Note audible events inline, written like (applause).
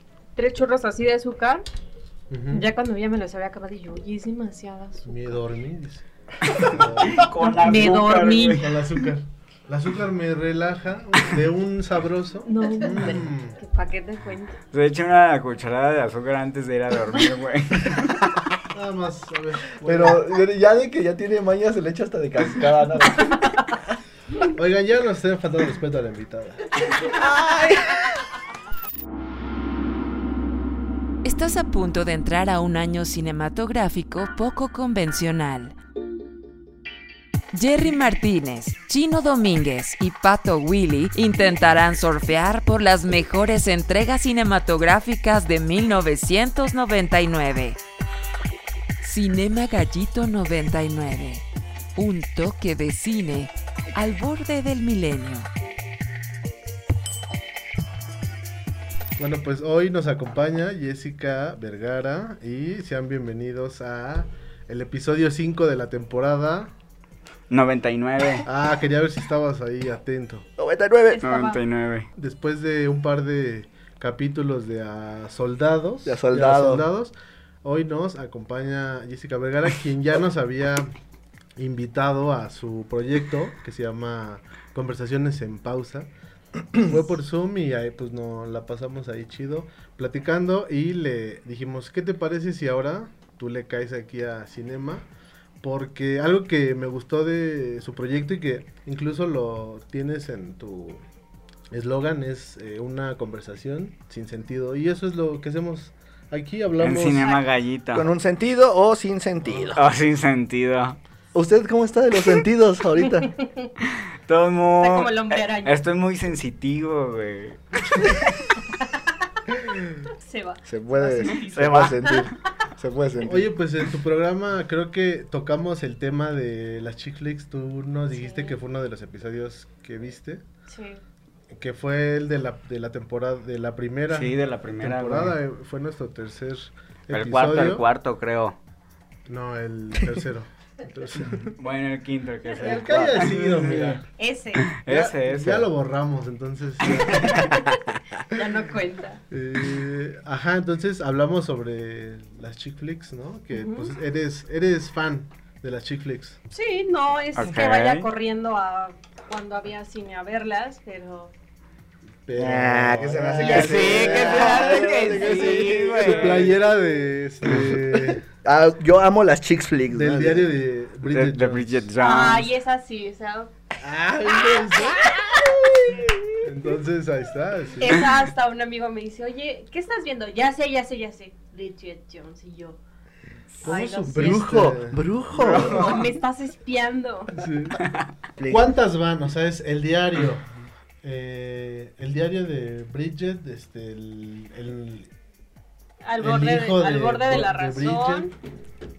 tres churros así de azúcar. Ujú. Ya cuando ya me los había acabado, y yo, y es demasiada azúcar. Me dormí, (laughs) dice. Con la Me azúcar, dormí. güey. Con el azúcar. El azúcar me relaja de un sabroso. No, hombre, Mm. que pa' qué te cuento. Se echa una cucharada de azúcar antes de ir a dormir, güey. Nada más, a ver. Pero ya de que ya tiene maña, se le echa hasta de cascada, ¿no? Oigan, ya nos estén faltando respeto a la invitada. Estás a punto de entrar a un año cinematográfico poco convencional. Jerry Martínez, Chino Domínguez y Pato Willy intentarán surfear por las mejores entregas cinematográficas de 1999. Cinema Gallito 99. Un toque de cine al borde del milenio. Bueno, pues hoy nos acompaña Jessica Vergara y sean bienvenidos a el episodio 5 de la temporada. 99. Ah, quería ver si estabas ahí atento. 99. Estaba- 99. Después de un par de capítulos de a soldados, De a soldado. de a soldados, hoy nos acompaña Jessica Vergara, quien ya nos había invitado a su proyecto que se llama Conversaciones en Pausa. (clears throat) Fue por Zoom y ahí pues nos la pasamos ahí chido platicando y le dijimos, ¿qué te parece si ahora tú le caes aquí a Cinema? Porque algo que me gustó de su proyecto y que incluso lo tienes en tu eslogan es eh, una conversación sin sentido. Y eso es lo que hacemos aquí, En hablamos... Cinema Gallito. ¿Con un sentido o sin sentido? Oh, sin sentido. ¿Usted cómo está de los sentidos ahorita? Todo muy... Está como el hombre araña. Estoy muy sensitivo, güey. Se va. Se puede, Así. se puede sentir. Se puede sentir. Oye, pues en tu programa creo que tocamos el tema de las chick flicks. Tú nos dijiste Sí. que fue uno de los episodios que viste, Sí. que fue el de la, de la temporada, de la primera Sí, de la primera, temporada. güey. eh, Fue nuestro tercer El episodio. cuarto, el cuarto, creo. No, el tercero. El tercero. Bueno, el quinto, el que es el El que haya cuarto. sido, mira. Ese Ya- Ese, ese. Ya lo borramos, entonces. ya. ya no cuenta. Eh, ajá, entonces hablamos sobre las chick flicks, ¿no? Que Ujú. pues eres, eres fan de las chick flicks. Sí, no es Ok. que vaya corriendo a cuando había cine a verlas, pero Pero- Ah, que se me hace que sí, que se me hace que sí, güey. Su playera de (laughs) este, Ah, yo amo las chicks flicks. ¿no? del diario de Bridget. De, de Jones. Bridget Jones. ay, es así, o sea, Ah, entonces. entonces ahí está. sí. esa hasta un amigo me dice, "Oye, ¿qué estás viendo?" Ya sé, ya sé, ya sé. Bridget Jones y yo. ¿Cómo Ay, no supiste? sé. Brujo, Este, brujo. Ay, me estás espiando. Sí. Flick. ¿Cuántas van? O sea, es el diario. eh, el diario de Bridget, este, el- el Al El borde, hijo de, al de- borde de la de razón.